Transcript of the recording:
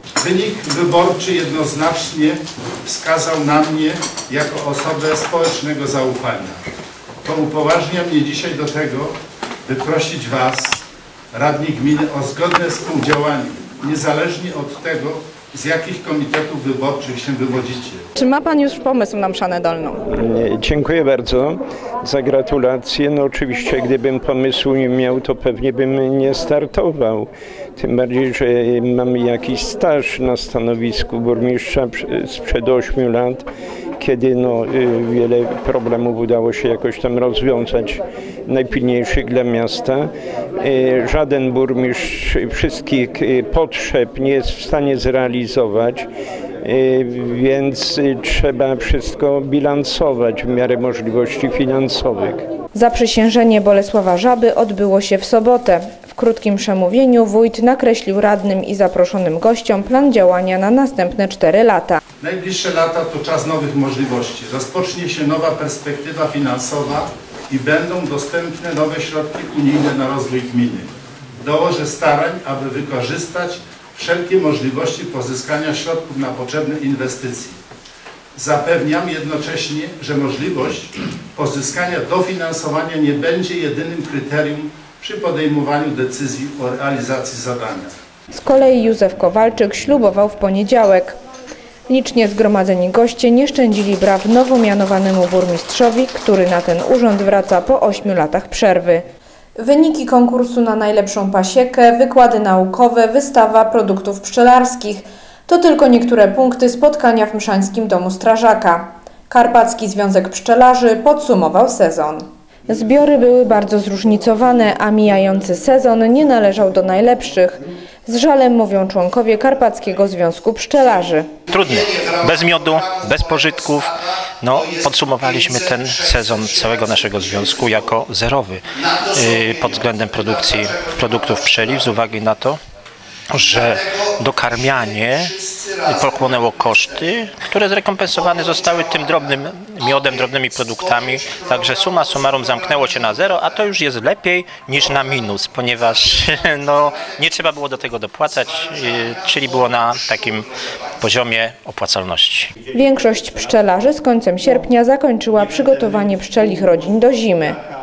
Wynik wyborczy jednoznacznie wskazał na mnie jako osobę społecznego zaufania. To upoważnia mnie dzisiaj do tego, by prosić Was, radni gminy, o zgodne współdziałanie, niezależnie od tego, z jakich komitetów wyborczych się wywodzicie. Czy ma Pan już pomysł na Mszanę Dolną? Nie, Dziękuję bardzo za gratulacje. No oczywiście gdybym pomysłu nie miał, to pewnie bym nie startował. Tym bardziej, że mam jakiś staż na stanowisku burmistrza prze- sprzed 8 lat, kiedy no, y, wiele problemów udało się jakoś tam rozwiązać, najpilniejszych dla miasta. Y, Żaden burmistrz wszystkich y, potrzeb nie jest w stanie zrealizować. Więc trzeba wszystko bilansować w miarę możliwości finansowych. Zaprzysiężenie Bolesława Żaby odbyło się w sobotę. W krótkim przemówieniu wójt nakreślił radnym i zaproszonym gościom plan działania na następne 4 lata. Najbliższe lata to czas nowych możliwości. Rozpocznie się nowa perspektywa finansowa i będą dostępne nowe środki unijne na rozwój gminy. Dołożę starań, aby wykorzystać wszelkie możliwości pozyskania środków na potrzebne inwestycje. Zapewniam jednocześnie, że możliwość pozyskania dofinansowania nie będzie jedynym kryterium przy podejmowaniu decyzji o realizacji zadania. Z kolei Józef Kowalczyk ślubował w poniedziałek. Licznie zgromadzeni goście nie szczędzili braw nowo mianowanemu burmistrzowi, który na ten urząd wraca po ośmiu latach przerwy. Wyniki konkursu na najlepszą pasiekę, wykłady naukowe, wystawa produktów pszczelarskich to tylko niektóre punkty spotkania w Mszańskim Domu Strażaka. Karpacki Związek Pszczelarzy podsumował sezon. Zbiory były bardzo zróżnicowane, a mijający sezon nie należał do najlepszych. Z żalem mówią członkowie Karpackiego Związku Pszczelarzy. trudny. Bez miodu, bez pożytków. No, podsumowaliśmy ten sezon całego naszego związku jako zerowy yy, pod względem produkcji produktów pszczeli z uwagi na to, że dokarmianie pochłonęło koszty, które zrekompensowane zostały tym drobnym miodem, drobnymi produktami. Także suma summarum zamknęło się na zero, a to już jest lepiej niż na minus, ponieważ no, nie trzeba było do tego dopłacać, yy, czyli było na takim poziomie opłacalności. Większość pszczelarzy z końcem sierpnia zakończyła przygotowanie pszczelich rodzin do zimy.